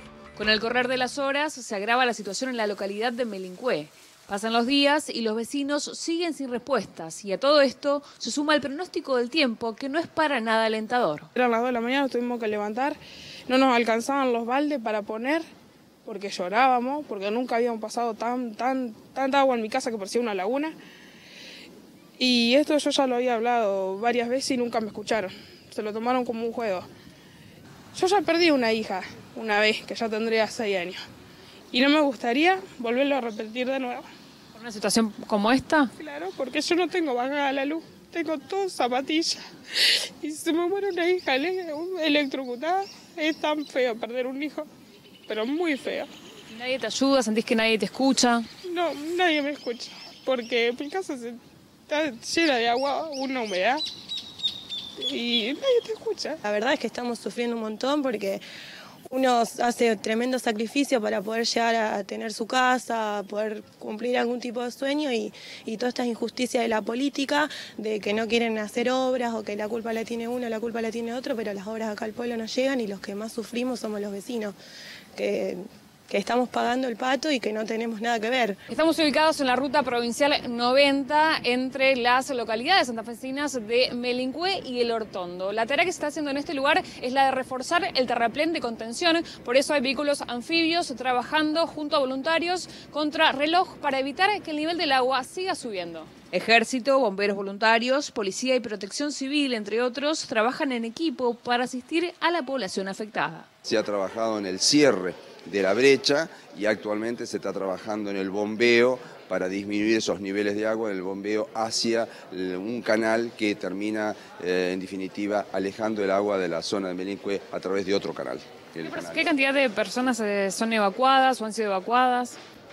Con el correr de las horas se agrava la situación en la localidad de Melincue. Pasan los días y los vecinos siguen sin respuestas y a todo esto se suma el pronóstico del tiempo que no es para nada alentador. Eran las 2 de la mañana, nos tuvimos que levantar, no nos alcanzaban los baldes para poner porque llorábamos, porque nunca habíamos pasado tan, tan, tanta agua en mi casa que parecía una laguna. Y esto yo ya lo había hablado varias veces y nunca me escucharon, se lo tomaron como un juego. Yo ya perdí una hija una vez, que ya tendría 6 años, y no me gustaría volverlo a repetir de nuevo. ¿Por una situación como esta? Claro, porque yo no tengo bajada la luz, tengo todo zapatillas. Y si se me muere una hija ele- electrocutada, es tan feo perder un hijo, pero muy feo. ¿Nadie te ayuda? ¿Sentís que nadie te escucha? No, nadie me escucha, porque mi casa se- está llena de agua, una humedad, y nadie te escucha. La verdad es que estamos sufriendo un montón porque uno hace tremendo sacrificio para poder llegar a tener su casa, poder cumplir algún tipo de sueño y, y toda esta injusticia de la política, de que no quieren hacer obras o que la culpa la tiene uno, la culpa la tiene otro, pero las obras acá al pueblo no llegan y los que más sufrimos somos los vecinos, que, que estamos pagando el pato y que no tenemos nada que ver. Estamos ubicados en la ruta provincial 90 entre las localidades santafesinas de Melincue y El Hortondo. La tarea que se está haciendo en este lugar es la de reforzar el terraplén de contención, por eso hay vehículos anfibios trabajando junto a voluntarios contra reloj para evitar que el nivel del agua siga subiendo. Ejército, bomberos voluntarios, policía y protección civil, entre otros, trabajan en equipo para asistir a la población afectada. Se ha trabajado en el cierre de la brecha y actualmente se está trabajando en el bombeo para disminuir esos niveles de agua, en el bombeo hacia un canal que termina, eh, en definitiva, alejando el agua de la zona de Melincue a través de otro canal. el canal. ¿Qué cantidad de personas eh, son evacuadas o han sido evacuadas?